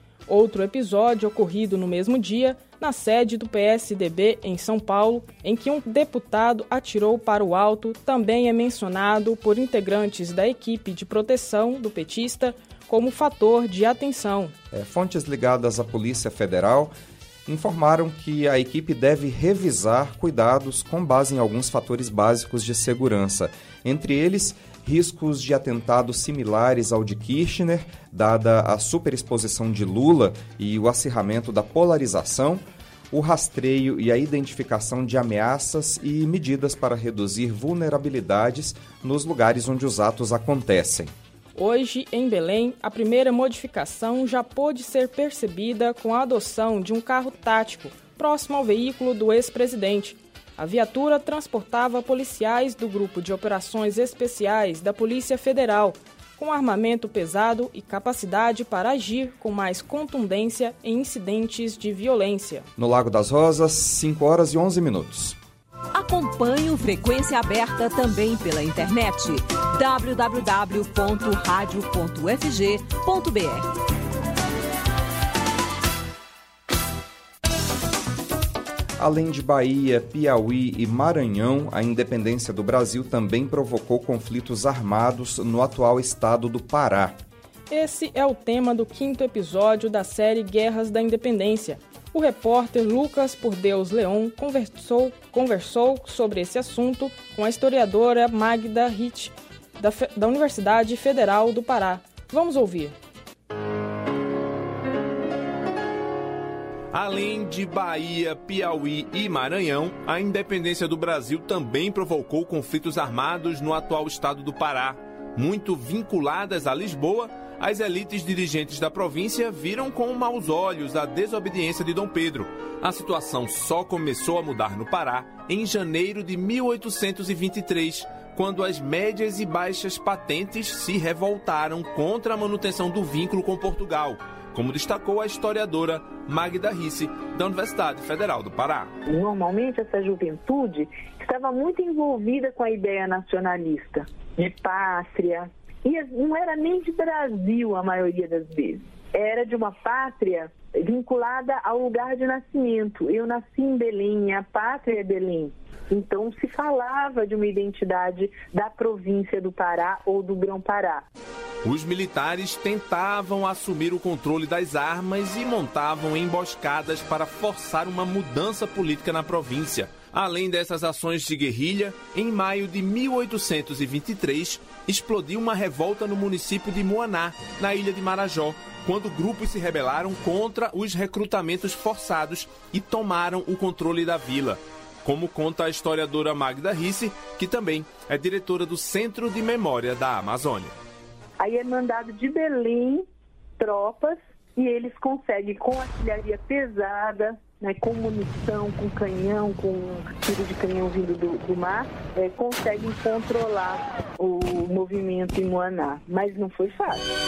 Outro episódio ocorrido no mesmo dia, na sede do PSDB em São Paulo, em que um deputado atirou para o alto, também é mencionado por integrantes da equipe de proteção do petista como fator de atenção. É, fontes ligadas à Polícia Federal informaram que a equipe deve revisar cuidados com base em alguns fatores básicos de segurança, entre eles riscos de atentados similares ao de Kirchner, dada a superexposição de Lula e o acirramento da polarização, o rastreio e a identificação de ameaças e medidas para reduzir vulnerabilidades nos lugares onde os atos acontecem. Hoje, em Belém, a primeira modificação já pôde ser percebida com a adoção de um carro tático próximo ao veículo do ex-presidente. A viatura transportava policiais do Grupo de Operações Especiais da Polícia Federal, com armamento pesado e capacidade para agir com mais contundência em incidentes de violência. No Lago das Rosas, 5 horas e 11 minutos. Acompanhe o Frequência Aberta também pela internet www.radio.fg.br. Além de Bahia, Piauí e Maranhão, a independência do Brasil também provocou conflitos armados no atual estado do Pará. Esse é o tema do quinto episódio da série Guerras da Independência, o repórter Lucas Por Deus Leon conversou, conversou sobre esse assunto com a historiadora Magda Hitch, da, da Universidade Federal do Pará. Vamos ouvir. Além de Bahia, Piauí e Maranhão, a independência do Brasil também provocou conflitos armados no atual estado do Pará, muito vinculadas a Lisboa as elites dirigentes da província viram com maus olhos a desobediência de Dom Pedro. A situação só começou a mudar no Pará em janeiro de 1823, quando as médias e baixas patentes se revoltaram contra a manutenção do vínculo com Portugal, como destacou a historiadora Magda Risse, da Universidade Federal do Pará. Normalmente, essa juventude estava muito envolvida com a ideia nacionalista, de pátria, e não era nem de Brasil a maioria das vezes. Era de uma pátria vinculada ao lugar de nascimento. Eu nasci em Belém, a pátria é Belém. Então se falava de uma identidade da província do Pará ou do Grão-Pará. Os militares tentavam assumir o controle das armas e montavam emboscadas para forçar uma mudança política na província. Além dessas ações de guerrilha, em maio de 1823, explodiu uma revolta no município de Moaná, na ilha de Marajó, quando grupos se rebelaram contra os recrutamentos forçados e tomaram o controle da vila. Como conta a historiadora Magda Risse, que também é diretora do Centro de Memória da Amazônia. Aí é mandado de Belém tropas e eles conseguem, com artilharia pesada, né, com munição, com canhão, com tiro de canhão vindo do, do mar, é, conseguem controlar o movimento em Moaná. Mas não foi fácil.